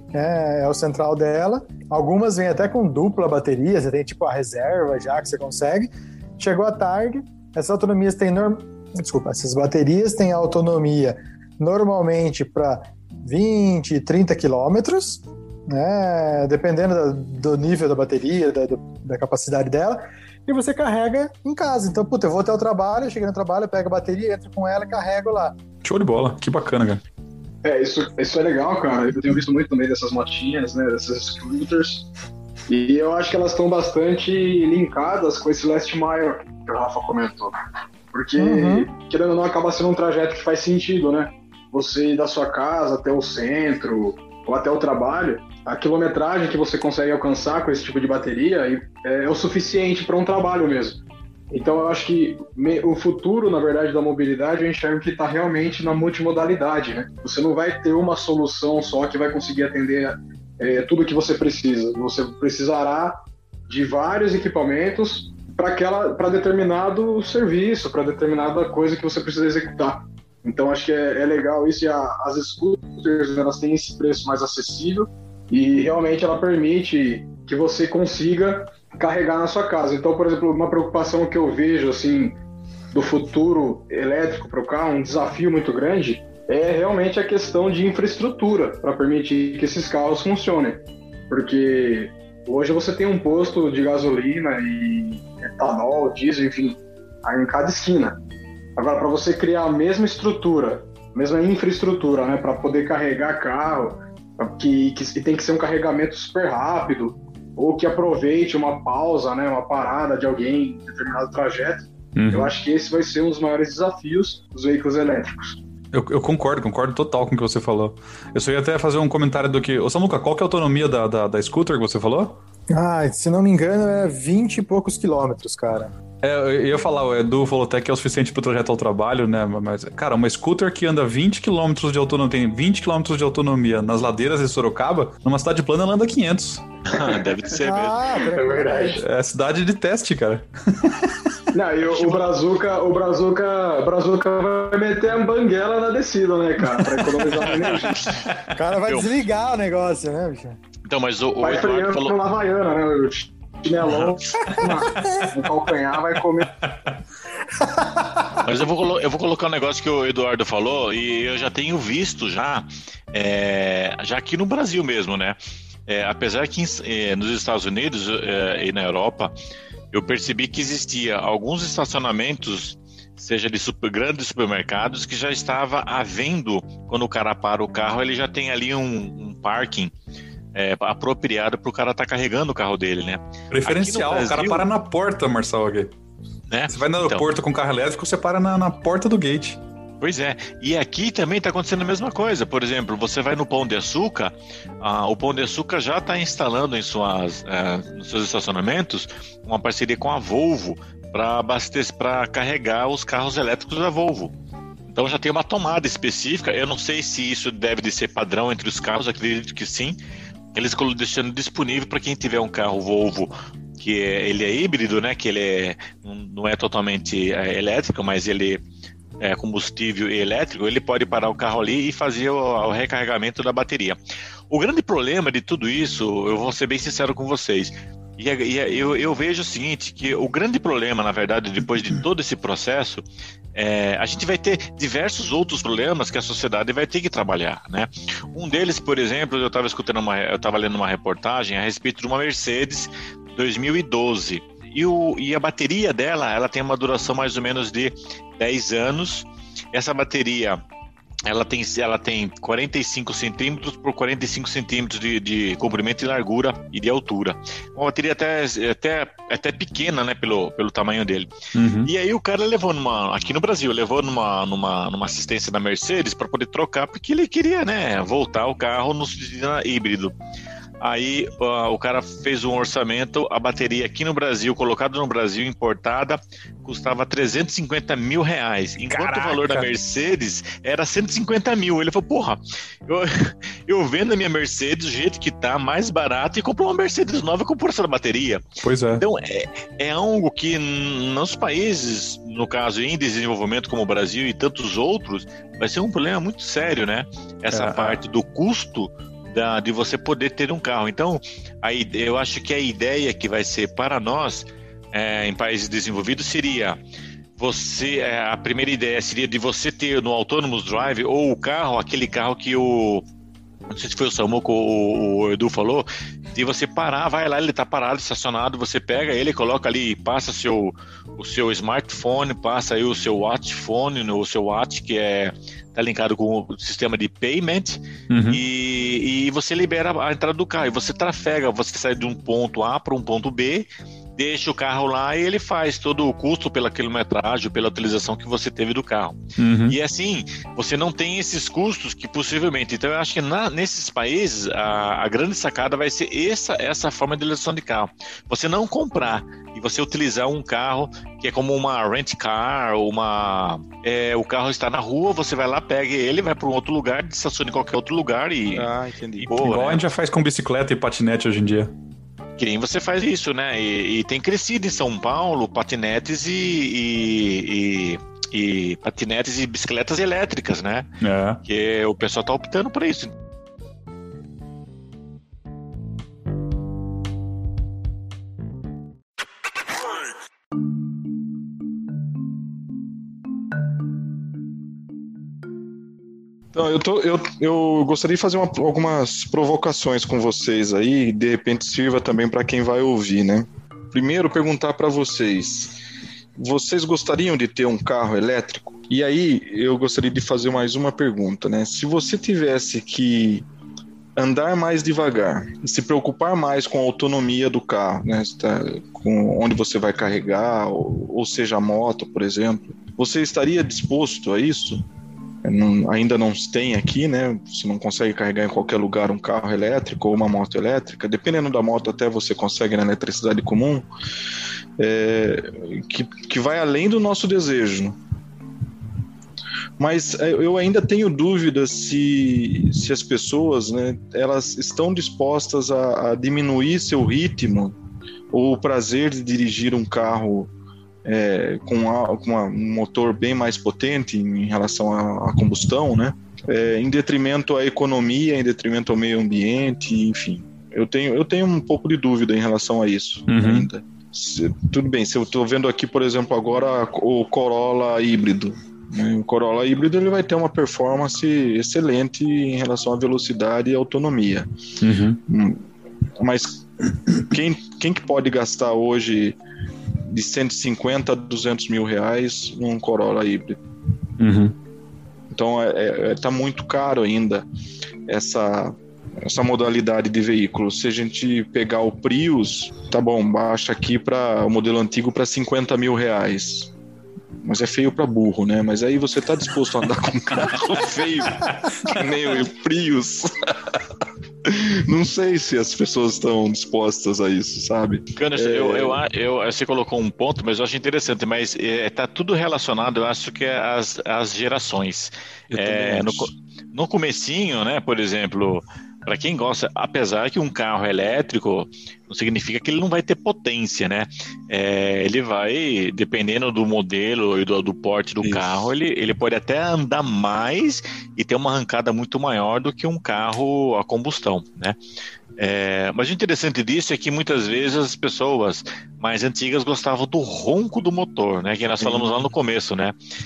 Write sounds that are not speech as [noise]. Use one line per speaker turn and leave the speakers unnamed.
é, é, o central dela. Algumas vêm até com dupla bateria, você tem tipo a reserva já que você consegue. Chegou a tarde, essas autonomias têm norm... desculpa, essas baterias têm autonomia normalmente para 20, 30 quilômetros, né? Dependendo do nível da bateria, da, da capacidade dela e você carrega em casa. Então, puta, eu vou até o trabalho, cheguei no trabalho, pego a bateria, entro com ela e carrego lá.
Show de bola, que bacana, cara.
É, isso, isso é legal, cara. Eu tenho visto muito também dessas motinhas, né, dessas scooters. E eu acho que elas estão bastante linkadas com esse last mile que o Rafa comentou. Porque, uhum. querendo ou não, acaba sendo um trajeto que faz sentido, né? Você ir da sua casa até o centro ou até o trabalho, a quilometragem que você consegue alcançar com esse tipo de bateria é, é o suficiente para um trabalho mesmo. Então eu acho que o futuro, na verdade, da mobilidade, eu enxergo que está realmente na multimodalidade, né? Você não vai ter uma solução só que vai conseguir atender é, tudo que você precisa. Você precisará de vários equipamentos para determinado serviço, para determinada coisa que você precisa executar. Então acho que é, é legal isso e a, as scooters elas têm esse preço mais acessível e realmente ela permite que você consiga carregar na sua casa. Então, por exemplo, uma preocupação que eu vejo assim do futuro elétrico para o carro, um desafio muito grande, é realmente a questão de infraestrutura para permitir que esses carros funcionem. Porque hoje você tem um posto de gasolina e etanol, diesel, enfim, em cada esquina. Agora, para você criar a mesma estrutura, a mesma infraestrutura, né, para poder carregar carro, que, que tem que ser um carregamento super rápido, ou que aproveite uma pausa, né, uma parada de alguém em determinado trajeto. Uhum. Eu acho que esse vai ser um dos maiores desafios dos veículos elétricos.
Eu, eu, concordo, concordo total com o que você falou. Eu só ia até fazer um comentário do que. Ô Samuca, qual que é a autonomia da, da, da scooter que você falou?
Ah, se não me engano, é 20 e poucos quilômetros, cara.
É, eu ia falar, o Edu falou até que é o suficiente para o trajeto ao trabalho, né? Mas, cara, uma scooter que anda 20 km de autonomia, tem 20 km de autonomia nas ladeiras de Sorocaba, numa cidade plana ela anda 500.
Deve ser ah,
mesmo. É verdade.
É cidade de teste, cara. [laughs]
Não, e o, o Brazuca, o Brazuca, Brazuca vai meter a banguela na descida, né, cara? Pra economizar energia.
O cara vai desligar o negócio, né, bicho?
Então, mas o, o
vai Eduardo falou... Vai Havaiana, né, chinelão no calcanhar vai comer.
Mas eu vou, eu vou colocar um negócio que o Eduardo falou e eu já tenho visto já, é, já aqui no Brasil mesmo, né? É, apesar que é, nos Estados Unidos é, e na Europa, eu percebi que existia alguns estacionamentos, seja de super, grandes supermercados, que já estava havendo, quando o cara para o carro, ele já tem ali um, um parking é, apropriado para o cara estar tá carregando o carro dele, né?
Preferencial, Brasil, o cara para na porta, Marcelo. Né? Você vai no então, aeroporto com carro elétrico, você para na, na porta do gate.
Pois é, e aqui também está acontecendo a mesma coisa. Por exemplo, você vai no Pão de Açúcar, ah, o Pão de Açúcar já está instalando em suas, eh, nos seus estacionamentos uma parceria com a Volvo para abastecer, para carregar os carros elétricos da Volvo. Então já tem uma tomada específica. Eu não sei se isso deve de ser padrão entre os carros, acredito que sim, eles deixando disponível para quem tiver um carro Volvo que é, ele é híbrido, né? Que ele é, não é totalmente é, elétrico, mas ele é combustível e elétrico, ele pode parar o carro ali e fazer o, o recarregamento da bateria. O grande problema de tudo isso, eu vou ser bem sincero com vocês, e, e eu, eu, vejo o seguinte, que o grande problema, na verdade, depois de todo esse processo, é, a gente vai ter diversos outros problemas que a sociedade vai ter que trabalhar, né? Um deles, por exemplo, eu estava escutando uma, eu estava lendo uma reportagem a respeito de uma Mercedes 2012 e, o, e a bateria dela, ela tem uma duração mais ou menos de 10 anos. Essa bateria ela tem, ela tem 45 centímetros por 45 centímetros de, de comprimento e largura e de altura. Uma bateria até, até, até pequena, né, pelo, pelo tamanho dele. Uhum. E aí o cara levou numa, aqui no Brasil, levou numa, numa, numa assistência da Mercedes para poder trocar, porque ele queria, né, voltar o carro no híbrido. Aí uh, o cara fez um orçamento, a bateria aqui no Brasil, colocada no Brasil, importada, custava 350 mil reais. Enquanto Caraca. o valor da Mercedes era 150 mil. Ele falou, porra, eu, [laughs] eu vendo a minha Mercedes do jeito que tá, mais barato, e compro uma Mercedes nova com força da bateria.
Pois é.
Então, é, é algo que nos países, no caso em desenvolvimento como o Brasil e tantos outros, vai ser um problema muito sério, né? Essa é. parte do custo da, de você poder ter um carro. Então, aí eu acho que a ideia que vai ser para nós é, em países desenvolvidos seria você é, a primeira ideia seria de você ter no Autonomous Drive ou o carro aquele carro que o não sei se foi o Samuco ou o Edu falou, de você parar, vai lá, ele está parado, estacionado, você pega ele, coloca ali, passa seu, o seu smartphone, passa aí o seu watch phone, o seu watch, que é tá linkado com o sistema de payment uhum. e, e você libera a entrada do carro. E você trafega, você sai de um ponto A para um ponto B deixa o carro lá e ele faz todo o custo pela quilometragem, pela utilização que você teve do carro. Uhum. E assim, você não tem esses custos que possivelmente. Então, eu acho que na, nesses países, a, a, grande sacada vai ser essa, essa forma de utilização de carro. Você não comprar e você utilizar um carro que é como uma rent car, uma. É, o carro está na rua, você vai lá, pega ele, vai para um outro lugar, estaciona em qualquer outro lugar e.
Ah, entendi. E boa, Igual né? a gente já faz com bicicleta e patinete hoje em dia.
Que nem você faz isso, né? E, e tem crescido em São Paulo patinetes e, e, e, patinetes e bicicletas elétricas, né? É. Que o pessoal tá optando por isso.
Então, eu, tô, eu, eu gostaria de fazer uma, algumas provocações com vocês aí, de repente sirva também para quem vai ouvir, né? Primeiro, perguntar para vocês: vocês gostariam de ter um carro elétrico? E aí, eu gostaria de fazer mais uma pergunta, né? Se você tivesse que andar mais devagar, se preocupar mais com a autonomia do carro, né? Com onde você vai carregar, ou, ou seja, a moto, por exemplo, você estaria disposto a isso? Não, ainda não tem aqui, né? Você não consegue carregar em qualquer lugar um carro elétrico ou uma moto elétrica. Dependendo da moto, até você consegue na eletricidade comum, é, que, que vai além do nosso desejo. Mas é, eu ainda tenho dúvidas se, se as pessoas, né, elas estão dispostas a, a diminuir seu ritmo ou o prazer de dirigir um carro é, com, a, com uma, um motor bem mais potente em relação à, à combustão, né? É, em detrimento à economia, em detrimento ao meio ambiente, enfim. Eu tenho, eu tenho um pouco de dúvida em relação a isso uhum. ainda. Se, tudo bem, se eu estou vendo aqui, por exemplo, agora o Corolla híbrido. Né? O Corolla híbrido ele vai ter uma performance excelente em relação à velocidade e autonomia. Uhum. Hum, mas quem, quem que pode gastar hoje de 150 a 200 mil reais num Corolla híbrido. Uhum. Então é, é, é, tá muito caro ainda essa essa modalidade de veículo. Se a gente pegar o Prius, tá bom, baixa aqui para o modelo antigo para 50 mil reais. Mas é feio para burro, né? Mas aí você tá disposto a andar com um carro [laughs] feio, que nem o Prius. [laughs] [laughs] Não sei se as pessoas estão dispostas a isso, sabe?
É... eu, eu, eu, você colocou um ponto, mas eu acho interessante, mas é, tá tudo relacionado, eu acho que é as, as gerações. É, no, no comecinho, né, por exemplo, para quem gosta, apesar que um carro elétrico não significa que ele não vai ter potência, né? É, ele vai, dependendo do modelo e do, do porte do Isso. carro, ele, ele pode até andar mais e ter uma arrancada muito maior do que um carro a combustão, né? É, mas o interessante disso é que muitas vezes as pessoas mais antigas gostavam do ronco do motor, né? Que nós falamos lá no começo, né?